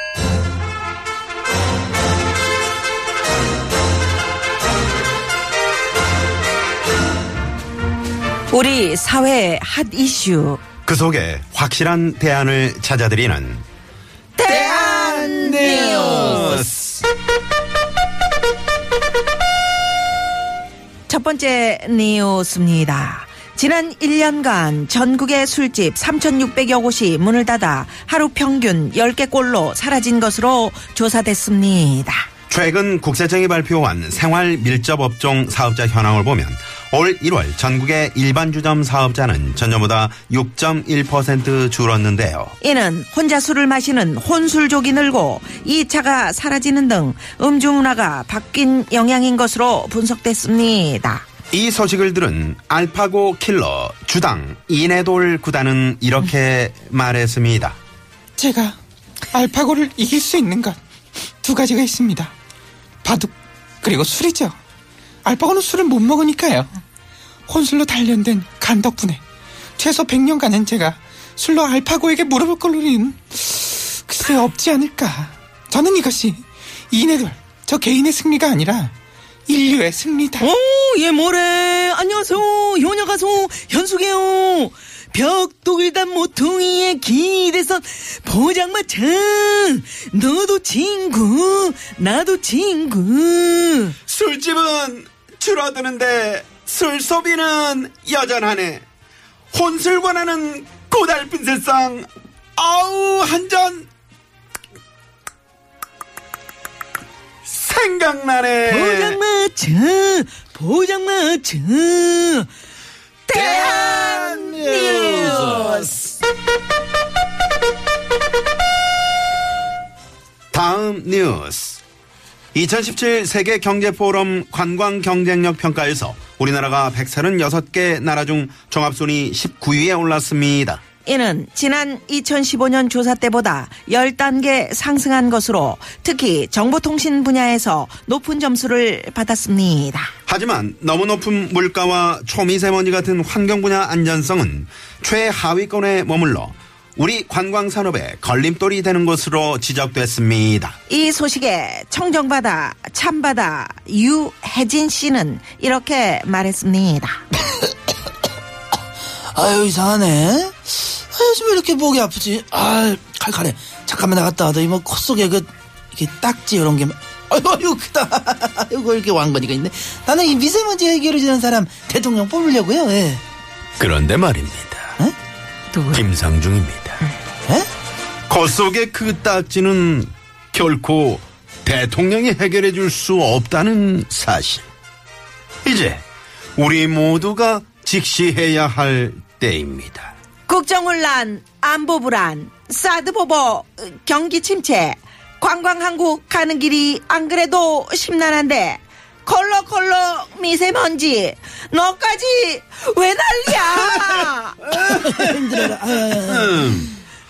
우리 사회의 핫 이슈 그 속에 확실한 대안을 찾아드리는 대한 뉴스. 첫 번째 뉴스입니다. 지난 1년간 전국의 술집 3,600여 곳이 문을 닫아 하루 평균 10개꼴로 사라진 것으로 조사됐습니다. 최근 국세청이 발표한 생활 밀접 업종 사업자 현황을 보면 올 1월 전국의 일반 주점 사업자는 전년보다 6.1% 줄었는데요. 이는 혼자 술을 마시는 혼술족이 늘고 이차가 사라지는 등 음주 문화가 바뀐 영향인 것으로 분석됐습니다. 이 소식을 들은 알파고 킬러 주당 이내돌 구단은 이렇게 말했습니다. 제가 알파고를 이길 수 있는 건 두 가지가 있습니다. 바둑 그리고 술이죠. 알파고는 술을 못 먹으니까요. 혼술로 단련된 간 덕분에 최소 100년간은 제가 술로 알파고에게 물어볼 걸로는 글쎄 없지 않을까. 저는 이것이 이내돌 저 개인의 승리가 아니라 인류의 승리다. 어? 오, 예, 뭐래. 안녕하세요. 효녀 가수 현숙이에요. 벽돌단 모퉁이의 기대선 보장마차 너도 친구 나도 친구 술집은 줄어드는데 술 소비는 여전하네. 혼술 권하는 고달픈 세상. 아우 한 잔 생각나네. 보장마차 보장마차 다음 뉴스. 2017 세계 경제 포럼 관광 경쟁력 평가에서 우리나라가 136개 나라 중 종합순위 19위에 올랐습니다. 이는 지난 2015년 조사 때보다 10단계 상승한 것으로 특히 정보통신 분야에서 높은 점수를 받았습니다. 하지만 너무 높은 물가와 초미세먼지 같은 환경 분야 안전성은 최하위권에 머물러 우리 관광 산업에 걸림돌이 되는 것으로 지적됐습니다. 이 소식에 청정바다, 참바다, 유혜진 씨는 이렇게 말했습니다. 아유 이상하네. 아, 요즘 왜 이렇게 목이 아프지? 아 칼칼해. 잠깐만 나갔다 와도 이뭐 콧 속에 그 이게 딱지 이런 게 막- 아유 아유 크다. 이거 이렇게 왕건이가 있네. 나는 이 미세먼지 해결해주는 사람 대통령 뽑으려고요. 예. 그런데 말입니다. 김상중입니다. 예? 겉 속의 그 딱지는 결코 대통령이 해결해 줄 수 없다는 사실. 이제 우리 모두가 직시해야 할 때입니다. 국정혼란, 안보불안, 사드보보, 경기 침체, 관광 한국 가는 길이 안 그래도 심란한데 걸럭걸럭 미세먼지 너까지 왜 난리야?